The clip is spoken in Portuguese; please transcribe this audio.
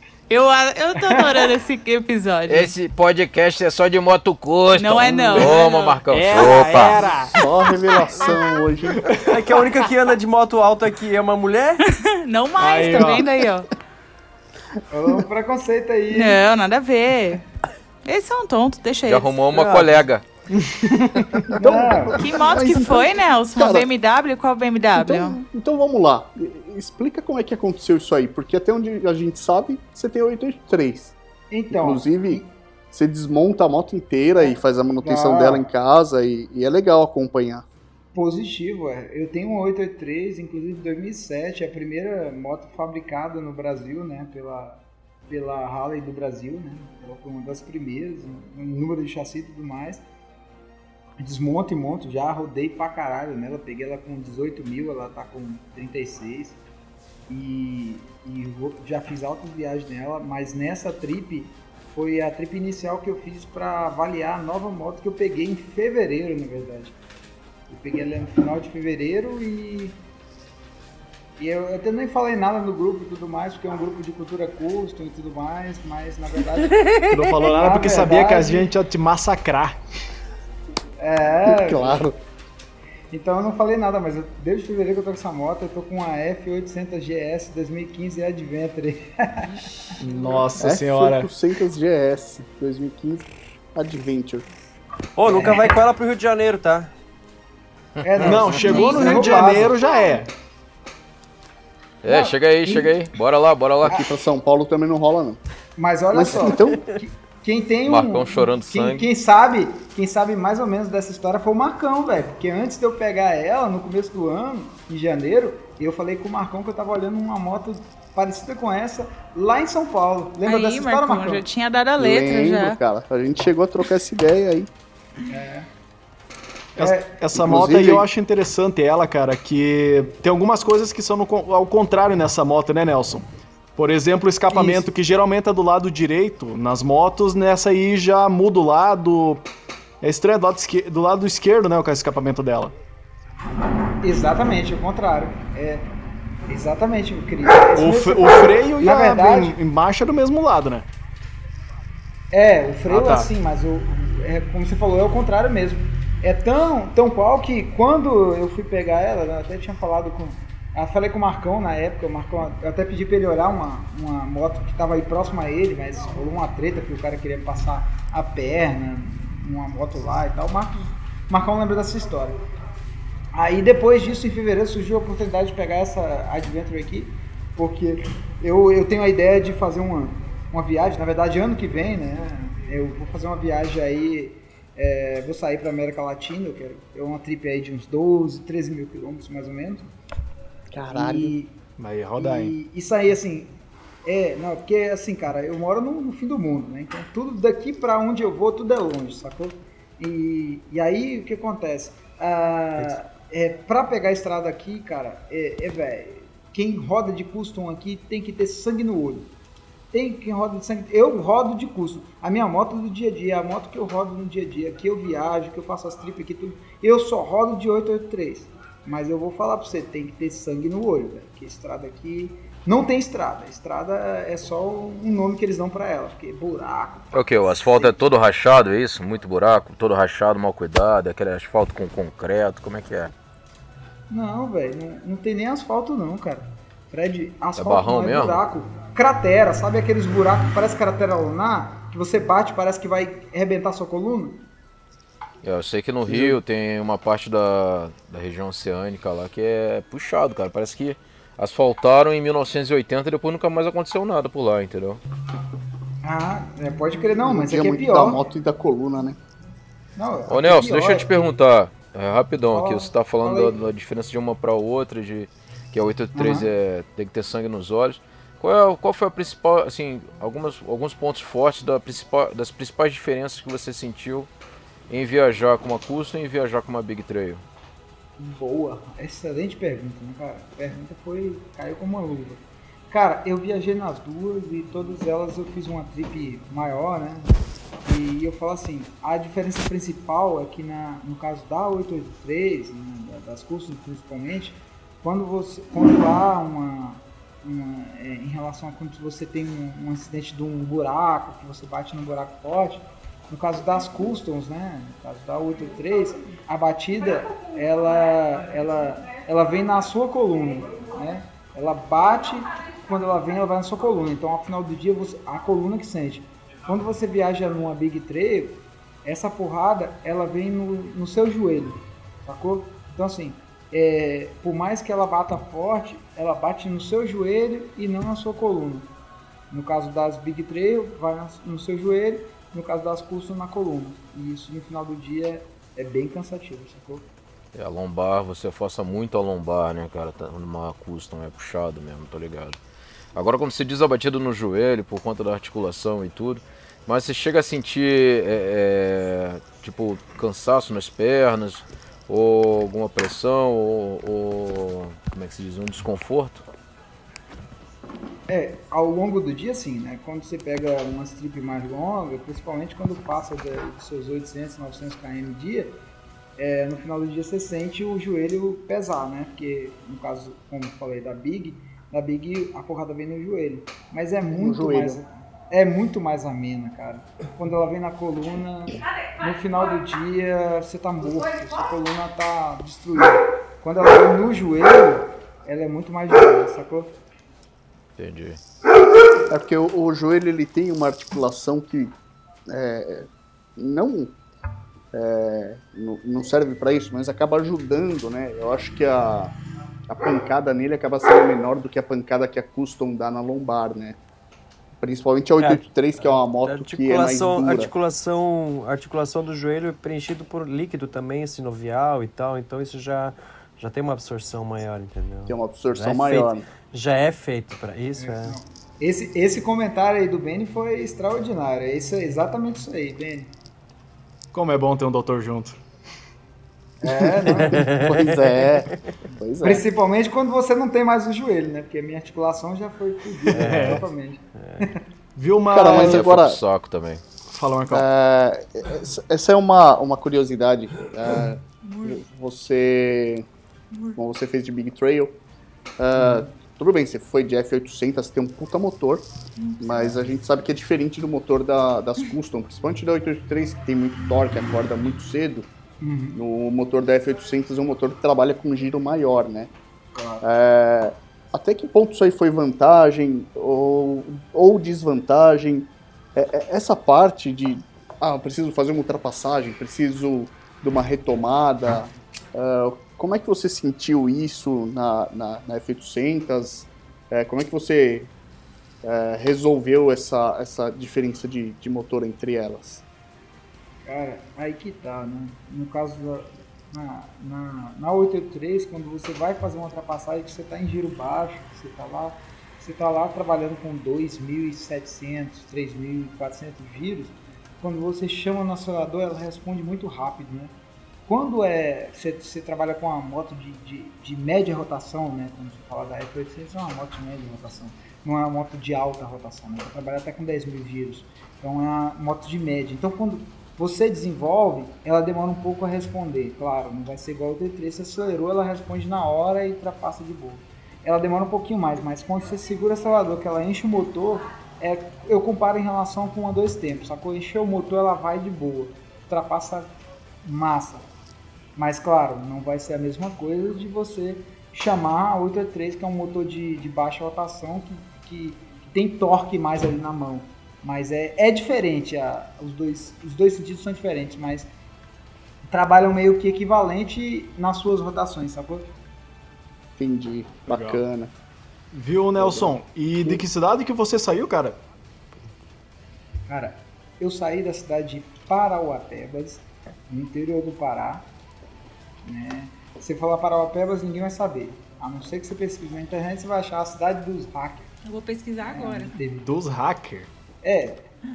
Eu, eu tô adorando esse episódio. Esse podcast é só de moto custom. Não é não, Toma, não é. Marcão. Era, chupa. era. Só revelação hoje. hein? É que a única que anda de moto alta aqui é uma mulher? Não mais, Aí, tá ó. vendo aí, ó? Um preconceito aí. Não, nada a ver. Eles são tontos, deixa Já eles. arrumou uma Ah. colega. Não, Que moto que então, foi, Nelson? Uma cara, BMW? Qual BMW? Então, então vamos lá. Explica como é que aconteceu isso aí, porque até onde a gente sabe, você tem 883. então... Inclusive, você desmonta a moto inteira e faz a manutenção Ah. dela em casa e, e é legal acompanhar. Positivo, é. Eu tenho um 883, inclusive 2007, a primeira moto fabricada no Brasil, né, pela, pela Harley do Brasil, né, ela foi uma das primeiras, um número de chassi e tudo mais. Desmonto e monto, já rodei pra caralho nela, peguei ela com 18 mil, ela tá com 36. E, e já fiz altas viagens nela, mas nessa trip foi a trip inicial que eu fiz pra avaliar a nova moto que eu peguei em fevereiro, na verdade. Eu peguei ela no final de fevereiro e. E eu, eu até nem falei nada no grupo e tudo mais, porque é um grupo de cultura custom e tudo mais, mas na verdade. Tu não falou nada Na porque sabia que a verdade- gente ia te massacrar. É. Claro. Então eu não falei nada, mas eu- desde fevereiro que eu tô com essa moto, eu tô com a F800 GS 2015 Adventure. Nossa senhora. F800 GS 2015 Adventure. Ô, nunca vai com ela pro Rio de Janeiro, tá? É, Não, chegou no Rio de. Janeiro, já é. É, chega aí, chega aí. Bora lá, bora lá. Aqui pra São Paulo também não rola, não. Mas olha Mas, só, então, quem tem um. Marcão chorando quem, sangue. Quem sabe, quem sabe mais ou menos dessa história foi o Marcão, velho. Porque antes de eu pegar ela, no começo do ano, em janeiro, eu falei com o Marcão que eu tava olhando uma moto parecida com essa lá em São Paulo. Lembra dessa Aí, história, Marcão, Marcão? já tinha dado a letra lembro, já. cara. A gente chegou a trocar essa ideia aí. É, essa inclusive- moto aí eu acho interessante ela, cara, que tem algumas coisas que são no ao contrário nessa moto, né, Nelson? Por exemplo, o escapamento Isso. que geralmente é do lado direito nas motos, nessa aí já muda o lado. É estranho, do lado, esque- do lado esquerdo, né, o escapamento dela. Exatamente, o contrário. É, exatamente, Cris. Esse O, fre- o freio e Na a verdade- marcha é do mesmo lado, né? É, o freio Ah, tá. assim, mas o, é, como você falou, é o contrário mesmo. É tão, tão qual que quando eu fui pegar ela, eu até tinha falado com. Eu falei com o Marcão na época, o Marcão, eu até pedi pra ele olhar uma, uma moto que tava aí próxima a ele, mas rolou uma treta porque o cara queria passar a perna, uma moto lá e tal. O Marcos, Marcão lembra dessa história. Aí depois disso, em fevereiro, surgiu a oportunidade de pegar essa Adventure aqui, porque eu, eu tenho a ideia de fazer uma, uma viagem, na verdade ano que vem, né? Eu vou fazer uma viagem aí, é, vou sair para América Latina, eu quero é uma trip aí de uns 12, 13 mil quilômetros mais ou menos. Caralho. E, Vai rodar, hein? e aí, assim, é, não, porque assim, cara, eu moro no, no fim do mundo, né? Então tudo daqui pra onde eu vou, tudo é longe, sacou? E, e aí o que acontece? Ah, é, pra pegar a estrada aqui, cara, é, é velho, quem roda de custom aqui tem que ter sangue no olho. Tem quem roda de sangue. Eu rodo de custom. A minha moto do dia a dia, a moto que eu rodo no dia a dia, que eu viajo, que eu faço as trips aqui, tudo. Eu só rodo de 883. Mas eu vou falar pra você, tem que ter sangue no olho, velho. Que estrada aqui Não tem estrada. Estrada é só um nome que eles dão pra ela, porque buraco. Ok, o asfalto é todo rachado, é isso? Muito buraco, todo rachado, mal cuidado, aquele asfalto com concreto, como é que é? Não, velho, não, não tem nem asfalto não, cara. Fred, asfalto barrão não é mesmo? buraco. Cratera, sabe aqueles buracos que parece cratera lunar? Que você bate parece que vai arrebentar sua coluna? Eu sei que no Rio tem uma parte da, da região oceânica lá que é puxado, cara. Parece que asfaltaram em 1980 e depois nunca mais aconteceu nada por lá, entendeu? Ah, é, pode crer não, mas aqui é muito pior. da moto e da coluna, né? Não, aqui Ô é Nelson, pior, deixa eu te é- perguntar, é, rapidão aqui, você tá falando fala da, da diferença de uma pra outra, de que a 883 Aham. é, tem que ter sangue nos olhos. Qual, é, qual foi a principal, assim, algumas, alguns pontos fortes da principal, das principais diferenças que você sentiu em viajar com uma Custom e viajar com uma Big Trail? Boa, excelente pergunta, né, cara? A pergunta foi. caiu como uma luva. Cara, eu viajei nas duas e todas elas eu fiz uma trip maior, né? E eu falo assim, a diferença principal é que na, no caso da 883, né, da- das cursos principalmente, quando você. Quando há uma. Uma, é, em relação a quando você tem um, um acidente de um buraco, que você bate num buraco forte, no caso das customs, né? No caso da 883, a batida ela, ela, ela vem na sua coluna, né? Ela bate, quando ela vem, ela vai na sua coluna. Então, ao final do dia, você, a coluna que sente. Quando você viaja numa Big Trail, essa porrada ela vem no, no seu joelho, sacou? Então, assim, é, por mais que ela bata forte, ela bate no seu joelho e não na sua coluna. No caso das Big Trail, vai no seu joelho, no caso das custom, na coluna. E isso no final do dia é bem cansativo, sacou? É, a lombar, você força muito a lombar, né, cara? Tá numa custom, é puxado mesmo, tô ligado. Agora, quando você diz a batida no joelho, por conta da articulação e tudo, mas você chega a sentir, é, é, tipo, cansaço nas pernas, ou alguma pressão, ou, ou, como é que se diz, um desconforto? É, ao longo do dia sim, né? Quando você pega uma strip mais longa, principalmente quando passa de- dos seus 800, 900 km dia, é, no final do dia você sente o joelho pesar, né? Porque no caso, como eu falei da Big, da Big a porrada vem no joelho. Mas é muito joelho. mais é muito mais amena, cara. Quando ela vem na coluna, no final do dia você tá morto, sua coluna tá destruída. Quando ela vem no joelho, ela é muito mais leve, sacou? Entendi. É porque o, o joelho ele tem uma articulação que é, não é, não serve para isso, mas acaba ajudando, né? Eu acho que a, a pancada nele acaba sendo menor do que a pancada que a Custom dá na lombar, né? Principalmente a 883, que é uma moto que é mais articulação, dura. articulação, articulação do joelho é preenchido por líquido também, sinovial e tal, então isso já, já tem uma absorção maior, entendeu? Tem uma absorção Já é maior. feito- já é feito para isso, é. Esse, esse comentário aí do Benny foi extraordinário. É isso, exatamente isso aí, Benny. Como é bom ter um doutor junto. É, não. Pois é. Pois é. Principalmente quando você não tem mais o joelho, né? Porque a minha articulação já foi fodida, É. totalmente. Viu uma. Cara, mas agora- saco também. Fala, Marcão. É, essa- essa é uma, uma curiosidade. É, você, como você fez de Big Trail, é, tudo bem, você foi de F800, você tem um puta motor, mas a gente sabe que é diferente do motor da, das Custom, principalmente da 883, que tem muito torque, acorda muito cedo. No motor da F800 é um motor que trabalha com giro maior, né? É, até que ponto isso aí foi vantagem ou, ou desvantagem? É, é, essa parte de, ah, preciso fazer uma ultrapassagem, preciso de uma retomada, ah, como é que você sentiu isso na, na, na F800? É, como é que você é, resolveu essa, essa diferença de, de motor entre elas? Cara, aí que tá, né? No caso da. Na, na, na 883, quando você vai fazer uma ultrapassagem, que você tá em giro baixo, você tá lá, você tá lá trabalhando com 2.700, 3.400 giros, quando você chama no acelerador, ela responde muito rápido, né? Quando é, você, você trabalha com uma moto de, de, de média rotação, né? Quando você fala da F800, é uma moto de média rotação. Não é uma moto de alta rotação, né? Você trabalha até com 10 mil giros. Então é uma moto de média. Então quando você desenvolve, ela demora um pouco a responder. Claro, não vai ser igual o T3. Você acelerou, ela responde na hora e ultrapassa de boa. ela demora um pouquinho mais, mas quando você segura o acelerador, que ela enche o motor, é, eu comparo em relação com a dois tempos. Sacou? Encher o motor, ela vai de boa. Ultrapassa massa. Mas claro, não vai ser a mesma coisa de você chamar a 883, que é um motor de, de baixa rotação que, que, que tem torque mais ali na mão. Mas é, é diferente, a, os, dois, os dois sentidos são diferentes, mas trabalham meio que equivalente nas suas rotações, sacou? Entendi. Legal. Bacana. Viu, Nelson? E de que cidade que você saiu, cara? Cara, eu saí da cidade de Parauapebas, no interior do Pará. Né? Se falar Parauapebas, ninguém vai saber. A não ser que você pesquise na internet, você vai achar a cidade dos hackers. Eu vou pesquisar agora. Teve- Dos hackers. É,